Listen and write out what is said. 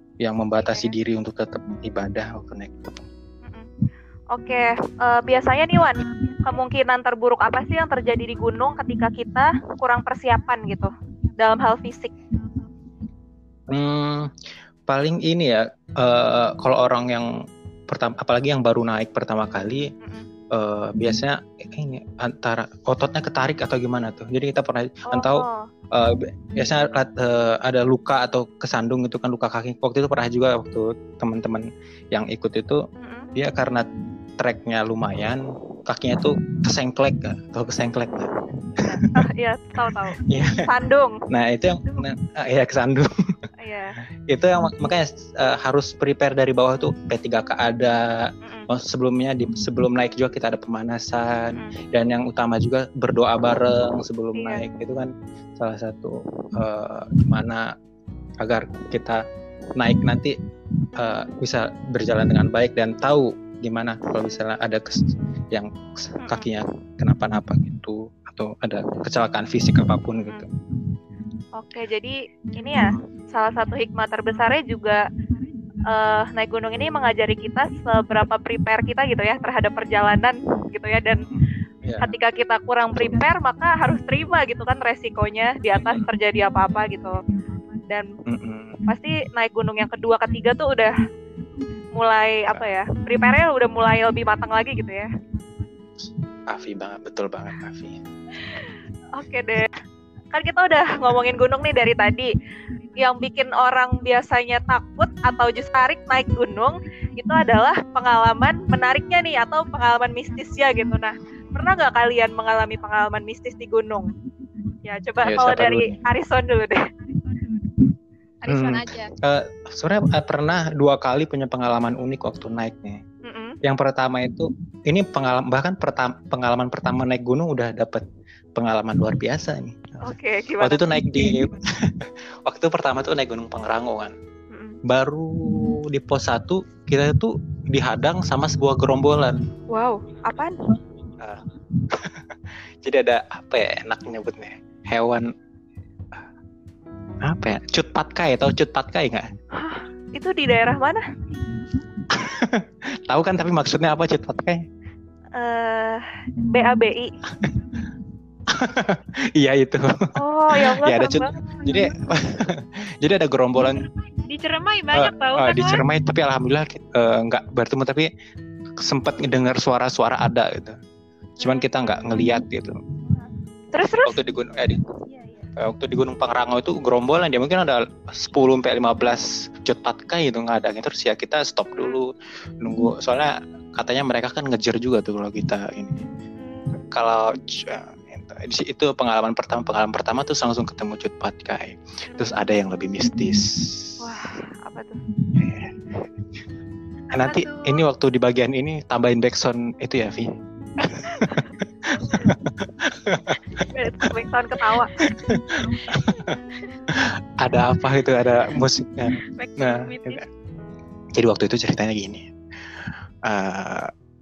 yang membatasi diri untuk tetap ibadah naik Oke, uh, biasanya nih Wan, kemungkinan terburuk apa sih yang terjadi di gunung ketika kita kurang persiapan gitu dalam hal fisik? Hmm, paling ini ya uh, kalau orang yang pertama apalagi yang baru naik pertama kali mm-hmm. Uh, biasanya ini antara ototnya ketarik atau gimana tuh? Jadi kita pernah oh. atau uh, biasanya uh, ada luka atau kesandung itu kan luka kaki. Waktu itu pernah juga waktu teman-teman yang ikut itu mm-hmm. dia karena treknya lumayan kakinya tuh kesengklek kan atau kesengklek kan iya tahu tahu iya. Sandung. Nah itu yang nah, ya kesandung Iya. itu yang makanya uh, harus prepare dari bawah tuh P3K ada mm -mm. sebelumnya di sebelum naik juga kita ada pemanasan mm. dan yang utama juga berdoa bareng sebelum yeah. naik itu kan salah satu uh, gimana agar kita naik nanti uh, bisa berjalan dengan baik dan tahu gimana kalau misalnya ada kes yang kakinya kenapa-napa gitu atau ada kecelakaan fisik apa pun gitu. Oke, jadi ini ya salah satu hikmah terbesarnya juga uh, naik gunung ini mengajari kita seberapa prepare kita gitu ya terhadap perjalanan gitu ya dan yeah. ketika kita kurang prepare maka harus terima gitu kan resikonya di atas terjadi apa-apa gitu. Dan mm-hmm. pasti naik gunung yang kedua ketiga tuh udah mulai apa ya? Prepare-nya udah mulai lebih matang lagi gitu ya. Afi banget, betul banget Afi. Oke deh. Kan kita udah ngomongin gunung nih dari tadi. Yang bikin orang biasanya takut atau justru tarik naik gunung itu adalah pengalaman menariknya nih atau pengalaman mistisnya gitu. Nah, pernah nggak kalian mengalami pengalaman mistis di gunung? Ya, coba Ya, kalau siapa dari dulu Arison dulu deh. Arison Hmm. aja. Eh, sebenarnya eh, pernah dua kali punya pengalaman unik waktu naik nih. Mm-mm. Yang pertama itu ini pengalaman bahkan pertama, pengalaman pertama naik gunung udah dapet pengalaman luar biasa nih. Oke, gimana? Waktu itu naik di waktu pertama tuh naik Gunung Pangrango kan. Mm-mm. Baru di pos 1 kita tuh dihadang sama sebuah gerombolan. Wow, apaan? Jadi ada apa ya enak nyebutnya? Hewan apa ya? Cut patkai atau cut patkai nggak? Itu di daerah mana? Tahu kan tapi maksudnya apa cut patkai? Eh, BABI. Iya itu. Oh, ya Allah, Ya, ada cut-. Jadi jadi ada gerombolan Di Ceremai banyak tahu eh, kan? di? Cermai tapi alhamdulillah eh, nggak bertemu tapi sempat ngedengar suara-suara ada gitu. Cuman kita nggak ngeliat gitu. Terus terus? Waktu di gunung eh, di- Iya, iya. eh, waktu di Gunung Pangrango itu gerombolan dia mungkin ada 10 sampai 15 cut patkai itu ngadangin terus ya kita stop dulu nunggu soalnya katanya mereka kan ngejar juga tuh kalau kita ini. Kalau eh, itu- itu pengalaman pertama pengalaman pertama tuh langsung ketemu cut patkai. Terus ada yang lebih mistis. Wah, apa tuh? Nah, nanti tuh? ini waktu di bagian ini tambahin backsound itu ya Vi. Backsound ketawa. Ada apa itu ada musiknya. Nah, jadi waktu itu ceritanya gini. Eh,